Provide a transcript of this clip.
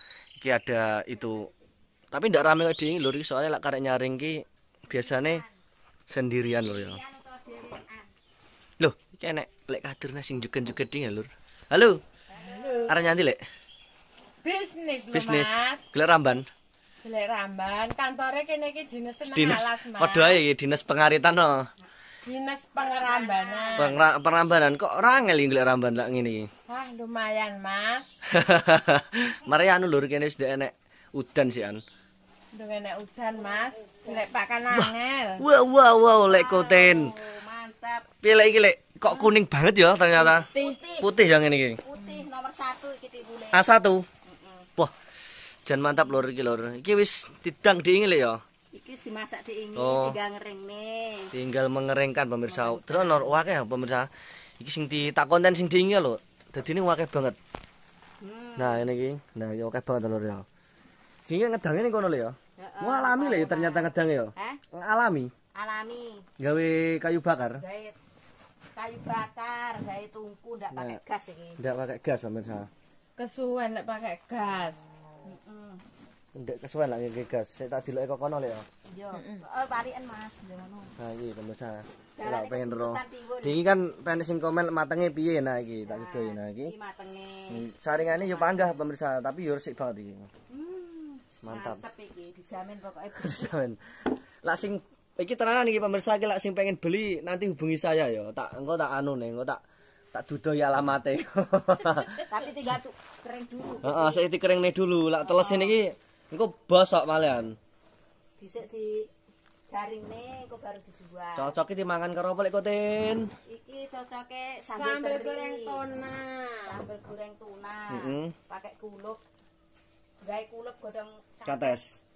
Iki ada itu. Tapi ndak rame kok DI lho soalnya lek karek nyaring ki biasane sendirian lho ya. Loh, iki enek lek kadernya sing jugen-jugen ding ya lur. Halo. Halo. Arep nyanti lek? Bisnis Bisnis. Gelek ramban. Golek ramban, kantore kene iki dinas seneng Dinas alas, Mas. padha ae iki, dinas pengaritan no. Dinas pengerambanan. Pengra- perambanan kok ora angel iki golek ramban lak ngene iki. Wah, lumayan, Mas. Mari anu lur kene wis ndek enek udan sih an. Ndung enek udan, Mas. Golek pakan angel. Wow wow wow lek koten. mantap. Piye lek iki lek kok kuning banget ya ternyata. Putih. Putih yang iki. putih nomor satu iki tibule A1. Wah. Jan mantap lur iki lur. Iki wis didang diingil ya. iki wis dimasak diingi Oh. tinggal ngering nih Tinggal mengeringkan pemirsa. Wakeh ya pemirsa. Iki sing di tak konten sing diingil lho. Dadine wakeh banget. Nah, ini iki. Nah, iki wakeh banget lur ya. Sing ngedange ning kono lho ya. Wah, alami lho ya ternyata ngedange ya. Hah? Alami. alami Gawe kayu bakar. gawe kayu bakar gawe tungku ndak pakai gas iki Ndak pakai gas pemirsa. Kesuwen lek pakai gas. Heeh Ndek kesuwen lah ngeke gas. Saya tak diloke kok kono lho ya. yo oh parian mas ngono Nah, iki pemirsa. Lah pengen ro. kebutuhan tiwul. Iki kan pengen sing komen matenge piye nah iki tak video nah iki. iki matenge Hmm, Saringane yo panggah pemirsa, tapi yo resik banget iki. hmm Mantap. mantep iki dijamin pokoknya Sampeyan. Lah sing iki tenanan iki pemirsa iki lak sing pengen beli nanti hubungi saya yo. Tak engko tak anu nih, engko tak tak dudoi alamate. tapi tinggal tuh kering dulu Heeh, saya dikeringne dulu. Lak teles ini iki engko bosok malian. dhisik di garing nih kok baru dijual Cocok iki dimangan karo apa lek koten? iki cocoknya sambal, Sambil teri. goreng tuna. sambal goreng tuna Heeh. pakai kulup gawe kulup godong Kates.